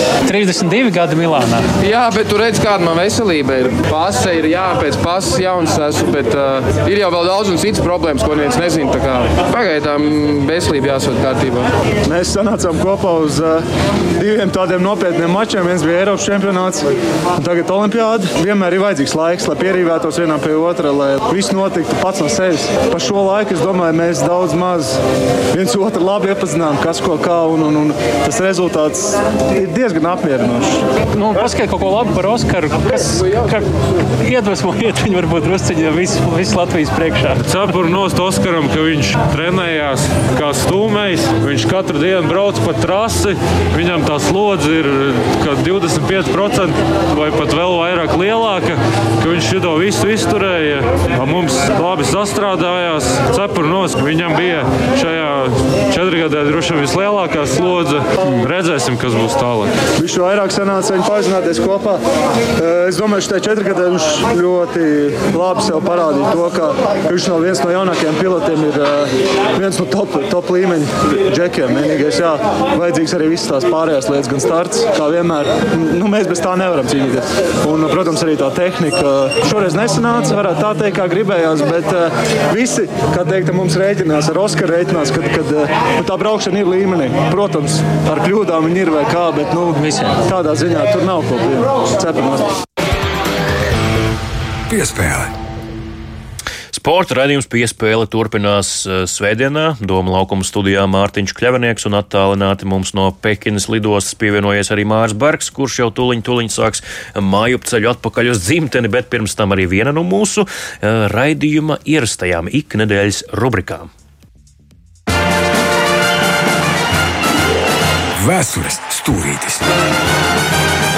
32 gadi Milānā. Jā, bet tu redz, kāda man veselība ir. Pase ir, jā, pēc pases jauns esmu, bet uh, ir jau vēl daudz un citas problēmas, ko neviens nezina. Pagaidām veselība jāsūt kārtībā. Mēs sanācām kopā uz uh, diviem tādiem nopietniem mačiem. Viens bija Eiropas čempionāts, un tagad Olimpijāda. Vienmēr ir vajadzīgs laiks, lai pierīvētos vienam pie otra, lai viss notiktu pats no sevis. Pa šo laiku es domāju, mēs daudz maz viens otru labi iepazinām, kas ko kā, un, un, un tas rezultāts ir diezgan apmierinošs. Nu, Paskaidro kaut ko labu par Oskaru, kas iedvesmojiet viņu varbūt drusciņā visu, visu Latvijas priekšā. Cepuru nost Oskaram, ka viņš trenējās kā stūmējs, viņš katru dienu brauc pa trasi, viņam tā slodze ir 25% vai pat vēl vairāk lielāka, ka viņš šo visu izturēja. Mums labi sastrādājās cepuru nos. Viņam bija šajā četrgadē droši vien vislielākā slodze. Redzēsim, kas būs tālāk. Viņš vairāk sanāca viņi pazināties kopā. Eh, es domāju, ka šajā četrgadē viņš ļoti labi sev parādīja to, ka viņš no viens no jaunākajiem pilotiem ir eh, viens no top, top līmeņa džekiem. Vienīgais, jā, vajadzīgs arī visas tās pārējās lietas, gan starts, kā vienmēr. Nu, mēs bez tā nevaram cīnīties. Un, protams, arī tā tehnika šoreiz nesanāca, varētu tā teikt, kā gribējās, bet visi, kā teikt, mums rēķinās ar Oskaru rēķinās, kad, kad eh, nu, tā braukšana ir līmenī. Protams, ar kļūdām viņi ir vai kā, bet nu, tādā ziņā tur nav ko cepināt. Piespēle. Sporta raidījums piespēle turpinās eh, svētdienā. Doma laukuma studijā Mārtiņš Kļavinieks un attālināti mums no Pekinas lidostas pievienojies arī Mārs Bergs, kurš jau tuliņ, tuliņ sāks māju ceļu atpakaļ uz dzimteni, bet pirms tam arī viena no mūsu uh, raidījuma ierastajām iknedēļas rubrikām. Vēstures stūrītis!